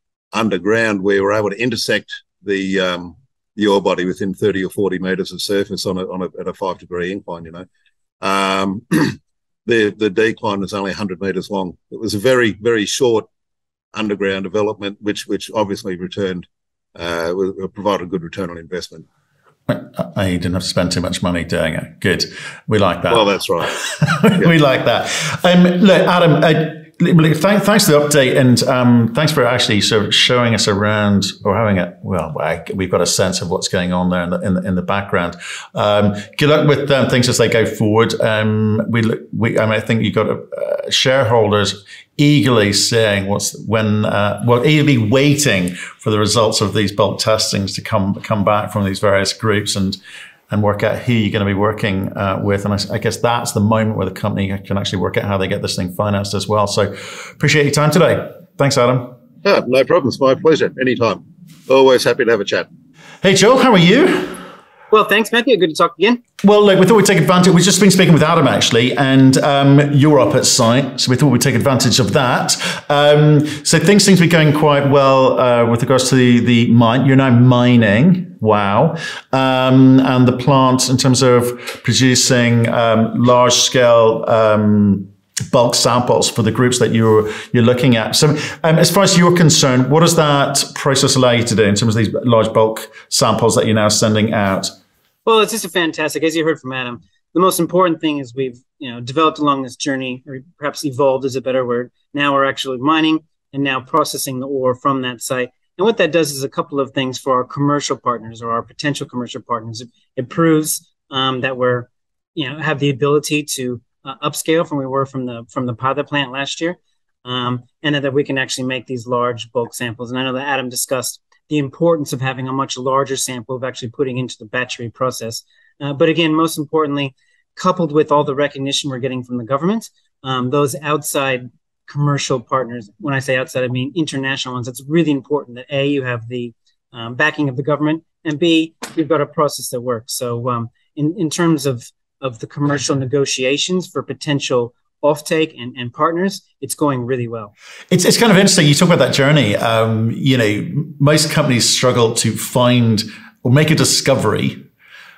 underground, we were able to intersect the um, the ore body within 30 or 40 meters of surface on a, on a at a five degree incline. You know, um, the the decline was only 100 meters long. It was a very very short underground development, which which obviously returned uh, will, will provide a good return on investment. I didn't have to spend too much money doing it. Good. We like that. Well, that's right. we like that. Um, look, Adam, uh, thanks for the update and um, thanks for actually sort of showing us around or having it. Well, we've got a sense of what's going on there in the, in the, in the background. Um, good luck with um, things as they go forward. Um, we, we, I, mean, I think you've got uh, shareholders eagerly saying what's when, uh, well, eagerly waiting for the results of these bulk testings to come, come back from these various groups and, and work out who you're going to be working uh, with. And I, I, guess that's the moment where the company can actually work out how they get this thing financed as well. So appreciate your time today. Thanks, Adam. Yeah, no problems. My pleasure. Anytime. Always happy to have a chat. Hey, Joe, how are you? Well, thanks, Matthew. Good to talk again. Well, look, we thought we'd take advantage. We've just been speaking with Adam actually, and um, you're up at site, so we thought we'd take advantage of that. Um, so things seem to be going quite well uh, with regards to the, the mine. You're now mining. Wow. Um, and the plant in terms of producing um, large scale um, bulk samples for the groups that you're you're looking at. So, um, as far as you're concerned, what does that process allow you to do in terms of these large bulk samples that you're now sending out? Well, it's just a fantastic, as you heard from Adam. The most important thing is we've you know developed along this journey, or perhaps evolved is a better word. Now we're actually mining and now processing the ore from that site. And what that does is a couple of things for our commercial partners or our potential commercial partners. It, proves um, that we're you know have the ability to uh, upscale from we were from the from the pilot plant last year, um, and that we can actually make these large bulk samples. And I know that Adam discussed the importance of having a much larger sample of actually putting into the battery process. Uh, but again, most importantly, coupled with all the recognition we're getting from the government, um, those outside commercial partners, when I say outside, I mean international ones, it's really important that A, you have the um, backing of the government, and B, you've got a process that works. So, um, in, in terms of, of the commercial negotiations for potential offtake and, and partners, it's going really well. It's, it's kind of interesting. You talk about that journey. Um, you know, most companies struggle to find or make a discovery